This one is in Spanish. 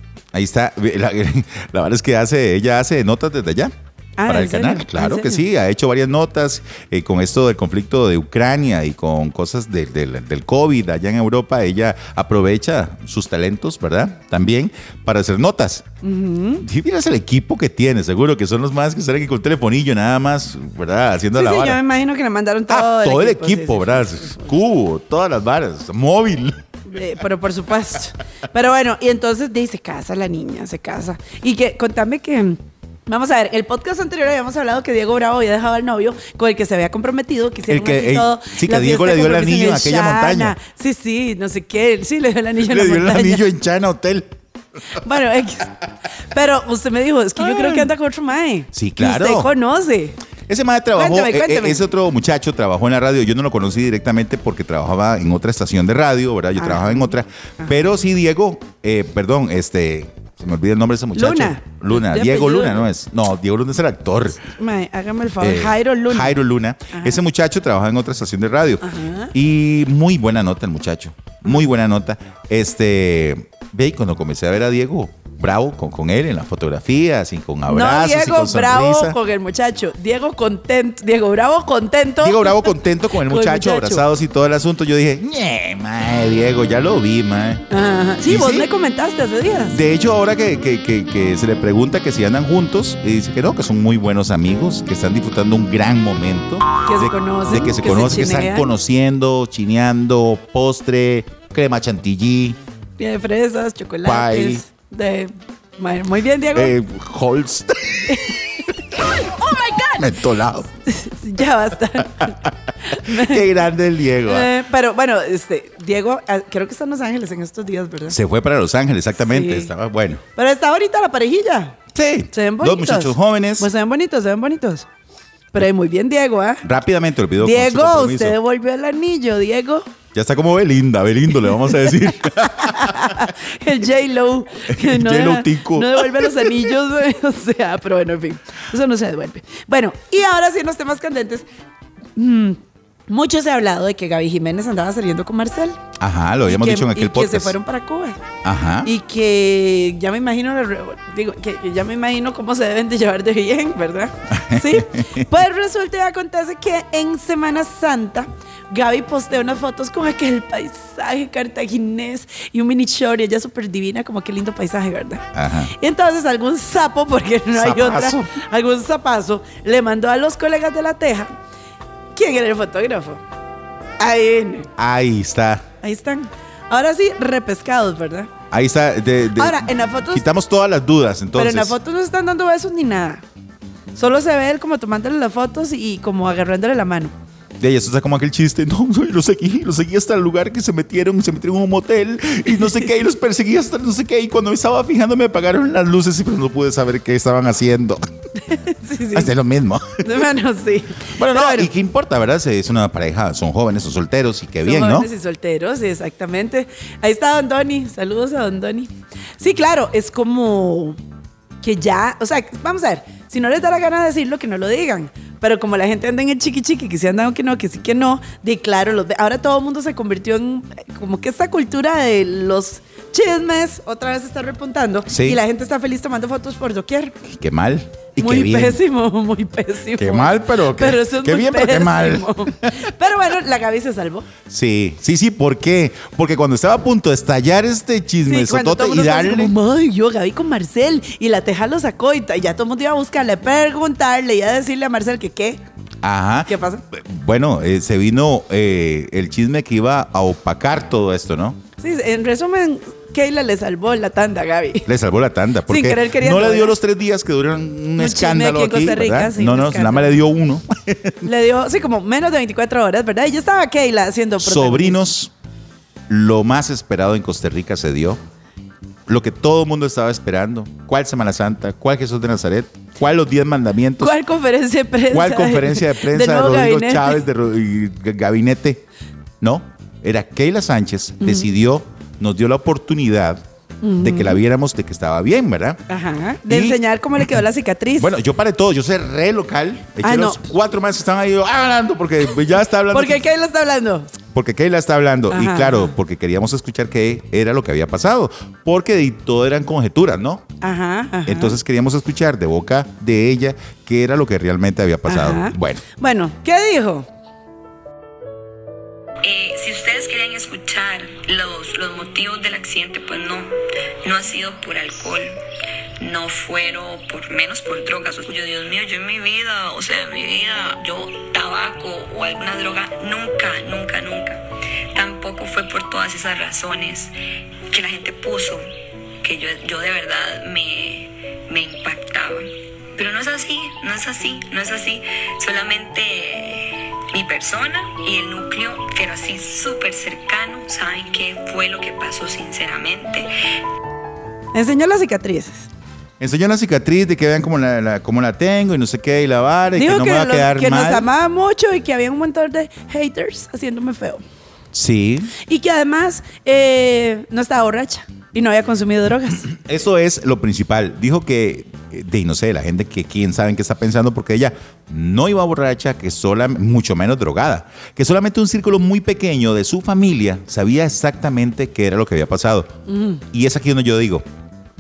Ahí está. La, la verdad es que hace, ella hace notas desde allá. Ah, para ¿en el serio? canal, claro ¿En que serio? sí, ha hecho varias notas eh, con esto del conflicto de Ucrania y con cosas del- del- del COVID allá en Europa, ella aprovecha sus talentos, ¿verdad? También para hacer notas. Si vieras el equipo que tiene, seguro que son los más que salen aquí con telefonillo nada más, ¿verdad? Haciendo Sí, la sí, yo vara. me imagino que le mandaron todo, Ah, todo el equipo, sí, sí, sí. ¿verdad? Cubo, todas las varas, móvil. Eh, pero por supuesto. Pero bueno, y entonces dice, se casa la niña, se casa. Y que contame que... mm, Vamos a ver, el podcast anterior habíamos hablado que Diego Bravo había dejado al novio con el que se había comprometido, que hicieron El que- así el- todo. sí, que la Diego fiesta le de dio el compromiso anillo en en aquella Shana. montaña. Sí, sí, no sé qué. Sí, le dio el anillo en Le la dio el montaña. anillo en Chana Hotel. Bueno, X. Pero usted me dijo, es que yo creo que anda con otro mae. Ah. Sí, que claro. usted conoce. Ese madre trabajó, Cuénteme, eh, eh, cuénteme. ese otro muchacho trabajó en la radio, yo no lo conocí directamente porque trabajaba en otra estación de radio, ¿verdad? Yo Ah, Ajá. trabajaba en otra, pero sí Diego, eh, perdón, este, se me olvida el nombre de ese muchacho. Luna. Luna, De Diego apellido. Luna, ¿no es? No, Diego Luna es el actor. Mae, hágame el favor. Eh, Jairo Luna. Jairo Luna. Ajá. Ese muchacho trabajaba en otra estación de radio. Ajá. Y muy buena nota el muchacho. Muy buena nota. Este, ve, y cuando comencé a ver a Diego, bravo con, con él en las fotografías y con No, abrazos y Diego con Bravo sonrisa. con el muchacho. Diego contento. Diego Bravo contento. Diego Bravo contento con el Con el muchacho, muchacho. abrazados y todo el asunto. Yo dije, ñe, mae, Diego, ya lo vi, mae. Ajá. Sí, ¿Y vos sí? me comentaste hace días. De hecho, ahora que, que- que- que se le pregunta que si andan juntos, y dice que no, que son muy buenos amigos, que están disfrutando un gran momento. Que se de, conocen, de que se que se conocen, que están chinean. conociendo, chineando, postre, crema chantilly, Tiene fresas, chocolates. De... Bueno, muy bien, Diego. eh, Holst. ¡Oh, my God! Mentolado. Ya basta. Qué grande el Diego. ah. Eh, pero bueno, este, Diego, ah, creo que está en Los Ángeles en estos días, ¿verdad? Se fue para Los Ángeles, exactamente. Sí. Estaba bueno. Pero está ahorita la parejilla. Sí. Se ven Dos bonitos. muchachos jóvenes. Pues se ven bonitos, se ven bonitos. Pero eh, muy bien, Diego, ¿ah? Rápidamente olvidó. con su Diego, compromiso. usted devolvió el anillo, Diego. Ya está como Belinda, Belindo, le vamos a decir. El J-Lo. que no J.Lo deja- tico. No devuelve los anillos, güey, o sea, pero bueno, en fin. Eso no se devuelve. Bueno, y ahora sí, en los temas candentes. Mm, mucho se ha hablado de que Gaby Jiménez andaba saliendo con Marcel. Ajá, lo habíamos Y que- dicho en aquel y podcast. que se fueron para Cuba. Ajá. Y que ya me imagino, la re- digo, que, que ya me imagino cómo se deben de llevar de bien, ¿verdad? Sí. Pues resulta y acontece que en Semana Santa Gaby postea unas fotos como que el paisaje cartaginés y un mini short y ella súper divina, como que lindo paisaje, ¿verdad? Ajá. Y entonces algún sapo, porque no hay otra, Zapazo. algún zapazo, le mandó a los colegas de la teja. ¿Quién era el fotógrafo? Ahí, Ahí está. ahí están. Ahora sí, repescados, ¿verdad? Ahí está. de- de- Ahora, en la foto- Quitamos todas las dudas, entonces. Pero en la foto no se están dando besos ni nada. Solo se ve él como tomándole las fotos y como agarrándole la mano. De ahí, eso está como aquel chiste. No, yo los seguí, los seguí hasta el lugar que se metieron, se metieron en un motel y no sé qué, y los perseguí hasta no sé qué. Y cuando me estaba fijando, me apagaron las luces y pues no pude saber qué estaban haciendo. Sí, sí. Hace lo mismo. Bueno, sí. Ah, Bueno, no, Pero bueno, y qué importa, ¿verdad? Se- Es una pareja, son jóvenes, son solteros y qué son bien, ¿no? jóvenes y solteros, sí, exactamente. Ahí está Don Doni. Saludos a Don Doni. Sí, claro, es como que ya, o sea, vamos a ver, si no les da la gana de decirlo, que no lo digan. Pero como la gente anda en el chiqui chiqui, que si andan o que no, que sí que no, de claro, los ve- ahora todo el mundo se convirtió en eh, como que esta cultura de los chismes otra vez está repuntando Sí. y la gente está feliz tomando fotos por doquier. Y qué mal. Y muy qué bien. pésimo, muy pésimo. Qué mal, pero qué- pero eso es qué muy bien, pero qué mal. pésimo. Pero bueno, la Gaby se salvó. Sí, sí, sí, ¿por qué? Porque cuando estaba a punto de estallar este chisme Sí, cuando todo el y mundo estaba darle. como, "Ay, yo Gaby con Marcel y la teja lo sacó y, ta- y ya todo el mundo iba a buscarle, a preguntarle y a decirle a Marcel que qué. Ajá. ¿Qué pasa? Bueno, eh, se vino eh, el chisme que iba a opacar todo esto, ¿no? Sí, en resumen, Keila le salvó la tanda a Gaby. Le salvó la tanda. Porque querer queriendo, no le dio ¿verdad? los tres días que duraron un, chisme escándalo aquí en aquí. Costa Rica, ¿verdad? sí, no, un no, nada más escándalo. le dio uno. Le dio, sí, como menos de 24 horas, ¿verdad? Y ya estaba Keila haciendo Sobrinos, lo más esperado en Costa Rica se dio. Lo que todo el mundo estaba esperando. ¿Cuál Semana Santa? ¿Cuál Jesús de Nazaret? ¿Cuál los diez mandamientos? ¿Cuál conferencia de prensa? ¿Cuál conferencia de prensa de nuevo Rodrigo gabinete? Chávez de Ro- y g- gabinete? No, era Keila Sánchez decidió, nos dio la oportunidad de que la viéramos de que estaba bien, ¿verdad? Ajá. De Y- enseñar cómo le quedó la cicatriz. Bueno, yo paré todo, yo cerré el local, eché Ah, no. los cuatro más que estaban ahí yo, "Ah, hablando porque ya está hablando. Porque Keila está hablando. Porque Keila está hablando y Ajá, claro, ajá. porque queríamos escuchar qué era lo que había pasado, porque de- todo eran conjeturas, ¿no? Ajá, ajá. Entonces queríamos escuchar de boca de ella qué era lo que realmente había pasado. Ajá. Bueno, Bueno, ¿qué dijo? Eh, si ustedes quieren escuchar los, los motivos del accidente, pues no, no ha sido por alcohol, no fueron por menos por drogas. Yo, Dios mío, yo en mi vida, o sea, en mi vida, yo tabaco o alguna droga, nunca, nunca, nunca. Tampoco fue por todas esas razones que la gente puso, que yo, yo de verdad me, me impactaba. Pero no es así, no es así, no es así. Solamente mi persona y el núcleo, pero así súper cercano, saben qué fue lo que pasó sinceramente. Enseñó las cicatrices. enseñó la cicatriz de que vean cómo la, la- cómo la tengo y no sé qué y la vara y que Dijo no que, me va a lo- quedar que nos mal. amaba mucho y que había un montón de haters haciéndome feo. sí. Y que además eh, no estaba borracha y no había consumido drogas. Eso es lo principal. Dijo que, eh, de no sé, la gente que quién sabe en qué está pensando, porque ella no iba borracha, que sola, mucho menos drogada, que solamente un círculo muy pequeño de su Mm. familia sabía exactamente qué era lo que había pasado. Y es aquí donde yo digo,